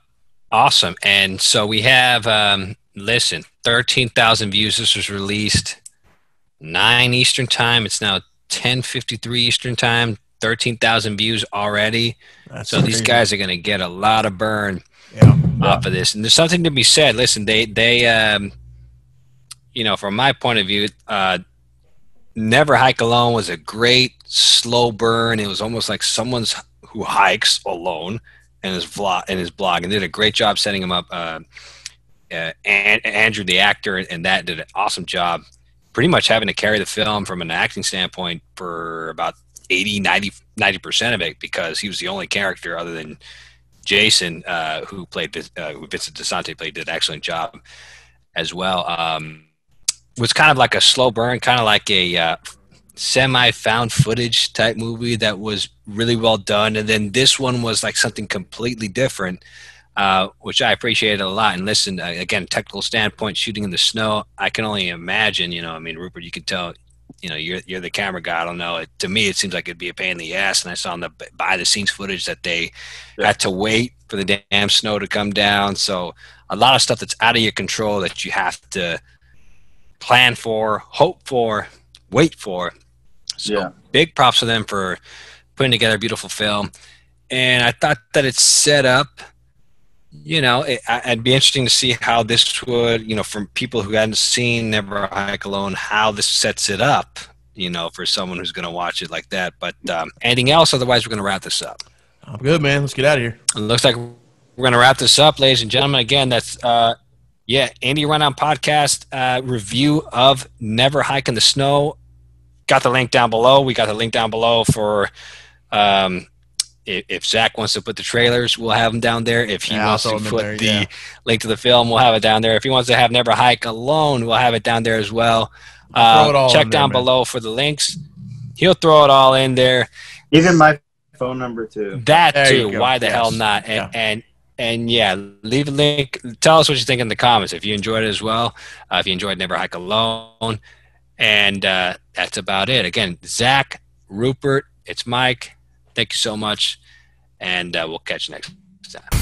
awesome. And so we have um, listen, thirteen thousand views. This was released nine Eastern time. It's now ten fifty three Eastern time. Thirteen thousand views already. That's so crazy. these guys are going to get a lot of burn yeah. off of this. And there's something to be said. Listen, they they um, you know, from my point of view, uh, Never Hike Alone was a great slow burn. It was almost like someone's who hikes alone in his vlog in his blog and did a great job setting him up. Uh, uh, and Andrew, the actor, and that did an awesome job. Pretty much having to carry the film from an acting standpoint for about 80, 90 percent of it because he was the only character other than Jason uh, who played uh, who Vincent DiSanti played did an excellent job as well. Um, was kind of like a slow burn, kind of like a uh, semi found footage type movie that was really well done. And then this one was like something completely different, uh, which I appreciated a lot. And listen, uh, again, technical standpoint, shooting in the snow, I can only imagine, you know, I mean, Rupert, you can tell, you know, you're, you're the camera guy. I don't know. It, to me, it seems like it'd be a pain in the ass. And I saw in the behind the scenes footage that they yeah. had to wait for the damn snow to come down. So a lot of stuff that's out of your control that you have to, plan for, hope for, wait for. So yeah. big props to them for putting together a beautiful film. And I thought that it's set up, you know, it, would be interesting to see how this would, you know, from people who hadn't seen Never Hike Alone, how this sets it up, you know, for someone who's going to watch it like that. But um, anything else? Otherwise, we're going to wrap this up. I'm good, man. Let's get out of here. It looks like we're going to wrap this up, ladies and gentlemen. Again, that's uh, yeah, Indie Rundown podcast uh, review of Never Hike in the Snow. Got the link down below. We got the link down below for um, if, if Zach wants to put the trailers, we'll have them down there. If he Yeah, wants to throw 'em in put there, the yeah. link to the film, we'll have it down there. If he wants to have Never Hike alone, we'll have it down there as well. Uh, check in there, down man. below for the links. He'll throw it all in there. Even my phone number too. That There too. Why the Yes. hell not? And, Yeah. and and yeah, leave a link. Tell us what you think in the comments if you enjoyed it as well. Uh, if you enjoyed Never Hike Alone, and uh, that's about it. Again, Zach, Rupert, it's Mike. Thank you so much, and uh, we'll catch you next time.